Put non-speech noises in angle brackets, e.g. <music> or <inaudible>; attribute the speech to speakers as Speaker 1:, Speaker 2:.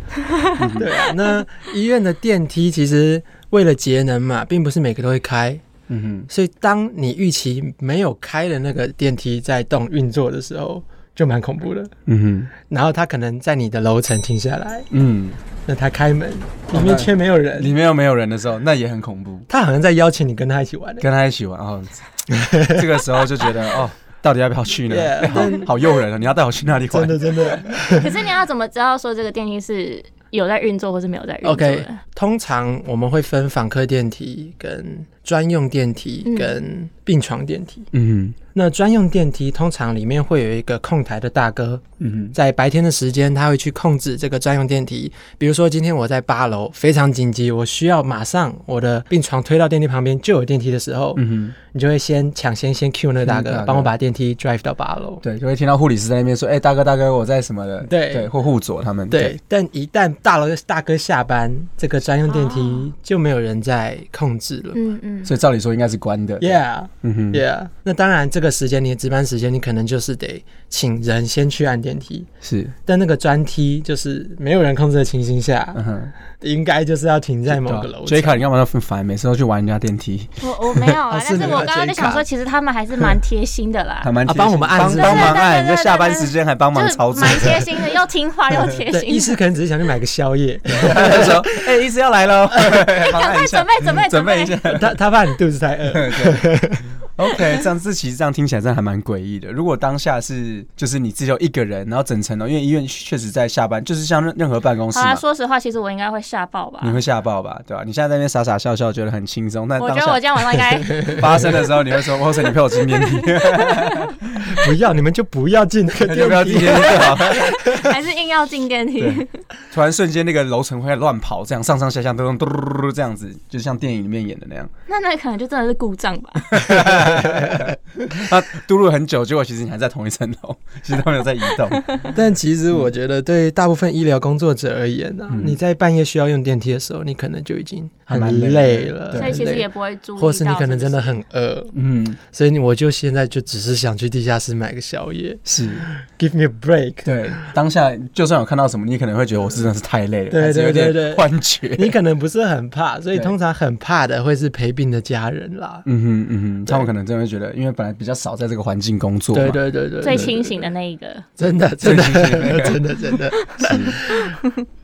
Speaker 1: 对啊，那医院的电梯其实为了节能嘛，并不是每个都会开，
Speaker 2: 嗯
Speaker 1: 所以当你预期没有开的那个电梯在动运作的时候，就蛮恐怖的。
Speaker 2: 哼，嗯
Speaker 1: 然后它可能在你的楼层停下来，
Speaker 2: 哼，嗯，
Speaker 1: 那它开门，里面却没有人，
Speaker 2: 里面又没有人的时候，那也很恐怖。
Speaker 1: 它好像在邀请你跟它一起玩欸。
Speaker 2: 跟他一起玩哦，这个时候就觉得
Speaker 1: <laughs>
Speaker 2: 哦，到底要不要去呢
Speaker 1: Yeah，
Speaker 2: 好好诱人啊！你要带我去哪里
Speaker 1: 真
Speaker 2: 玩？
Speaker 1: 的真的
Speaker 3: <laughs> 可是你要怎么知道说这个电梯是有在运作或是没有在运作的
Speaker 1: ，OK。通常我们会分访客电梯、跟专用电梯
Speaker 3: 嗯、
Speaker 1: 跟病床电梯。
Speaker 2: 嗯
Speaker 1: 那专用电梯通常里面会有一个控台的大哥，
Speaker 2: 嗯
Speaker 1: 在白天的时间，他会去控制这个专用电梯。比如说，今天我在八楼，非常紧急，我需要马上我的病床推到电梯旁边就有电梯的时候，
Speaker 2: 嗯
Speaker 1: 你就会先抢先先 Q 那个大
Speaker 2: 嗯大
Speaker 1: 哥
Speaker 2: 哥，
Speaker 1: 帮我把电梯 drive 到八楼
Speaker 2: 哼，。对，就会听到护理师在那边说：“哎，大哥，大哥，我在什么的？”
Speaker 1: 对
Speaker 2: 对，或护佐他们。
Speaker 1: 对，但一旦大楼的大哥下班，这个专用电梯就没有人在控制了。
Speaker 3: 嗯嗯
Speaker 2: 对，，所以照理说应该是关的。
Speaker 1: Yeah,
Speaker 2: 嗯哼，
Speaker 1: yeah。那当然，这个时间你的值班时间，你可能就是得请人先去按电梯。
Speaker 2: 是，
Speaker 1: 但那个专梯就是没有人控制的情形下，
Speaker 2: 嗯哼，
Speaker 1: 应该就是要停在某个楼层。
Speaker 2: J 啊卡，你干嘛那么烦？每次都去玩人家电梯，
Speaker 3: 我我没有啊
Speaker 1: 啊，
Speaker 3: 但
Speaker 1: 是
Speaker 3: 是
Speaker 1: 没有
Speaker 3: 我刚刚就想说，
Speaker 1: J-card
Speaker 3: 其实他们还是蛮贴心的
Speaker 1: <laughs>
Speaker 3: 啦
Speaker 2: 还。蛮贴
Speaker 1: 啊
Speaker 2: 心
Speaker 1: 帮我们按
Speaker 2: 帮
Speaker 1: 是不是
Speaker 2: 帮忙按，
Speaker 3: 对对对对
Speaker 2: 就下班时间还帮忙
Speaker 3: 就是
Speaker 2: 操作。
Speaker 3: 蛮贴心的，又听话又贴
Speaker 1: <laughs> 对，医
Speaker 3: 心。
Speaker 1: 师可能只是想去买个宵夜，
Speaker 2: 他就 <laughs> 说：“哎，医师要来
Speaker 3: <laughs>
Speaker 2: 喽，帮
Speaker 3: 赶
Speaker 2: 按
Speaker 3: 快
Speaker 2: 一下
Speaker 3: 准，备准备
Speaker 2: 准备一
Speaker 3: 下。
Speaker 2: 下。”
Speaker 1: 他他怕你肚子太饿。
Speaker 2: <laughs> OK，这样子其实这样听起来真的还蛮诡异的。如果当下是就是你只有一个人，然后整层楼，因为医院确实在下班，就是像任任何办公室
Speaker 3: 好啦，
Speaker 2: 嘛，
Speaker 3: 说实话，其实我应该会吓爆吧
Speaker 2: 你。会吓爆吧，对吧、你现在在那边傻傻笑笑，觉得很轻松，但
Speaker 3: 我觉
Speaker 2: 当
Speaker 3: 得我今
Speaker 2: 下
Speaker 3: 天晚上应该，
Speaker 1: <laughs>
Speaker 2: 发生的时候，你会说：“哇塞，你陪我进电
Speaker 3: <laughs>
Speaker 2: 梯，
Speaker 1: 不要，你们就不要进那个
Speaker 2: 你就不要
Speaker 1: 电
Speaker 2: 进
Speaker 1: 梯。
Speaker 2: 电梯就好。
Speaker 3: 还是硬要进电梯。
Speaker 2: 对”突然瞬间那个楼层会乱跑，这样上上下下都嘟嘟嘟嘟这样子，就像电影里面演的那样。
Speaker 3: <laughs> 那那可能就真的是故障吧。
Speaker 2: 他啊嘟噜很久，结果其实你还在同一层楼， <laughs> 其实他们有在移
Speaker 1: <laughs>
Speaker 2: 动。
Speaker 1: 但其实我觉得，对大部分医疗工作者而言呢、啊，
Speaker 2: 嗯
Speaker 1: 你在半夜需要用电梯的时候，你可能就已经很
Speaker 2: 还蛮累的
Speaker 1: 累了，
Speaker 2: 对
Speaker 3: 所以其
Speaker 1: 很
Speaker 3: 实
Speaker 1: 累
Speaker 3: 也不会注意到。
Speaker 1: 或是你可能真的很饿，
Speaker 2: 嗯，
Speaker 1: 所以你我就现在就只是想去地下室买个宵夜
Speaker 2: 是。
Speaker 1: ，Give me a break。
Speaker 2: 对，当下就算有看到什么，你可能会觉得我是真的是太累了，
Speaker 1: 对
Speaker 2: 还是有点
Speaker 1: 对对对
Speaker 2: 幻觉。
Speaker 1: 你可能不是很怕，所以
Speaker 2: 对
Speaker 1: 通常很怕的会是陪病的家人啦。
Speaker 2: <laughs> 嗯哼嗯哼，
Speaker 1: 对
Speaker 2: 他们可能真的会觉得，因为本来比较少在这个环境工作嘛，
Speaker 1: 对对对对，
Speaker 3: 最
Speaker 1: 对
Speaker 3: 清醒的那一个。
Speaker 1: 真的真的
Speaker 2: 最清醒的
Speaker 1: <laughs> 真的真
Speaker 2: <laughs>
Speaker 1: 的，